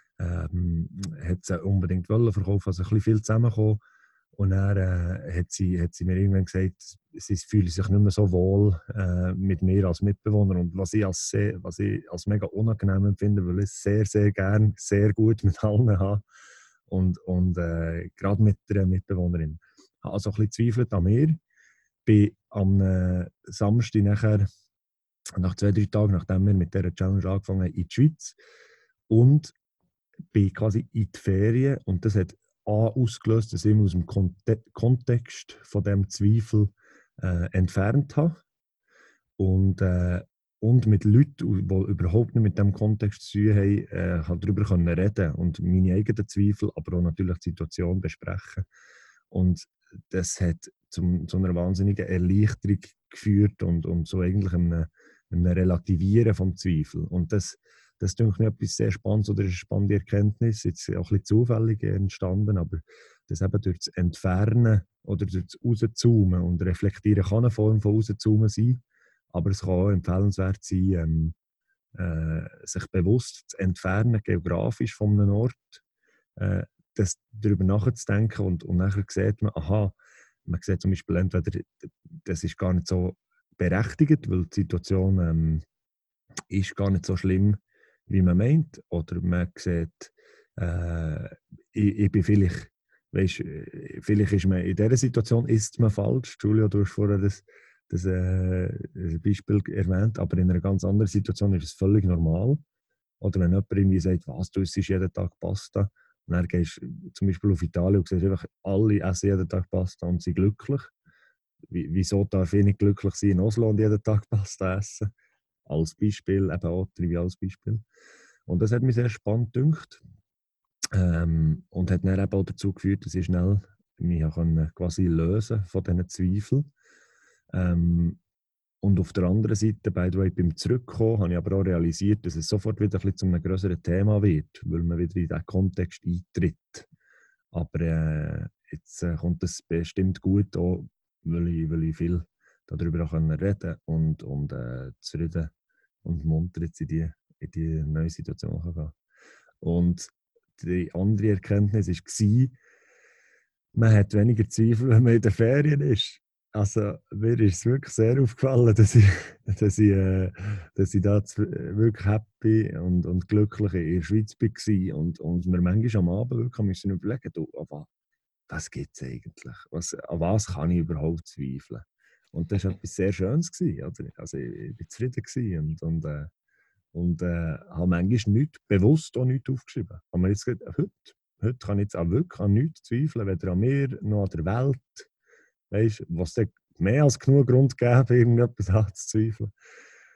ähm, hat sie unbedingt wollen verkaufen, also ein bisschen viel zusammengekommen. Und dann äh, hat, sie, hat sie mir irgendwann gesagt, sie fühlen sich nicht mehr so wohl äh, mit mir als Mitbewohner. Und was ich als, sehr, was ich als mega unangenehm empfinde, weil ich sehr, sehr gern, sehr gut mit allen habe. Und, und äh, gerade mit der Mitbewohnerin. Ich habe also ein bisschen zweifelt an mir. Bin am äh, Samstag nachher, nach zwei, drei Tagen, nachdem wir mit dieser Challenge angefangen haben, in die Schweiz. Und bin quasi in die Ferien und das hat A ausgelöst, dass ich mich aus dem Kontext von dem Zweifel äh, entfernt habe und, äh, und mit Leuten, die überhaupt nicht mit dem Kontext zu tun haben, äh, halt darüber können reden und meine eigenen Zweifel, aber auch natürlich die Situation besprechen. Und das hat zu einer wahnsinnigen Erleichterung geführt und, und so eigentlich einem, einem Relativieren vom Zweifel. Und das, das ist mir etwas sehr Spannendes oder eine spannende Erkenntnis, jetzt auch ein bisschen zufällig entstanden, aber das eben durch das Entfernen oder durch das Rauszoomen und Reflektieren kann eine Form von Rauszoomen sein, aber es kann auch empfehlenswert sein, ähm, äh, sich bewusst zu entfernen, geografisch von einem Ort, äh, das darüber nachzudenken und, und nachher sieht man, aha, man sieht zum Beispiel entweder, das ist gar nicht so berechtigt, weil die Situation ähm, ist gar nicht so schlimm, wie man meint. Oder man sieht, äh, ich, ich, bin vielleicht, weißt, vielleicht ist man in dieser Situation ist man falsch. Julia, du hast vorher das, das, äh, das Beispiel erwähnt, aber in einer ganz anderen Situation ist es völlig normal. Oder wenn jemand irgendwie sagt, was, du isst jeden Tag Pasta, und dann gehst du zum Beispiel auf Italien und siehst einfach, alle essen jeden Tag Pasta und sind glücklich. Wieso darf ich nicht glücklich sein in Oslo und jeden Tag Pasta essen? als Beispiel, eben auch triviales Beispiel. Und das hat mich sehr spannend gedacht ähm, und hat dann eben auch dazu geführt, dass ich schnell mich quasi lösen von diesen Zweifeln. Ähm, und auf der anderen Seite, by the way, beim Zurückkommen, habe ich aber auch realisiert, dass es sofort wieder ein bisschen zu einem größeren Thema wird, weil man wieder in diesen Kontext eintritt. Aber äh, jetzt äh, kommt es bestimmt gut, auch, weil, ich, weil ich viel darüber auch reden und, und äh, zufrieden und munter in die, in die neue Situation gehen Und die andere Erkenntnis war, man hat weniger Zweifel, wenn man in den Ferien ist. Also mir ist es wirklich sehr aufgefallen, dass ich, dass ich, äh, dass ich da wirklich happy und, und glücklich in der Schweiz war und, und mir manchmal am Abend wirklich müssen überlegen, aber was gibt es eigentlich? Was, an was kann ich überhaupt zweifeln? Und das war etwas sehr Schönes. Gewesen, Also ich war zufrieden und, und, äh, und äh, habe manchmal nicht, bewusst auch nichts aufgeschrieben. Aber jetzt heute, heute kann ich jetzt auch wirklich an nichts zweifeln, weder an mir noch an der Welt. Weißt, was mehr als genug Grund gäbe, irgendetwas anzuzweifeln.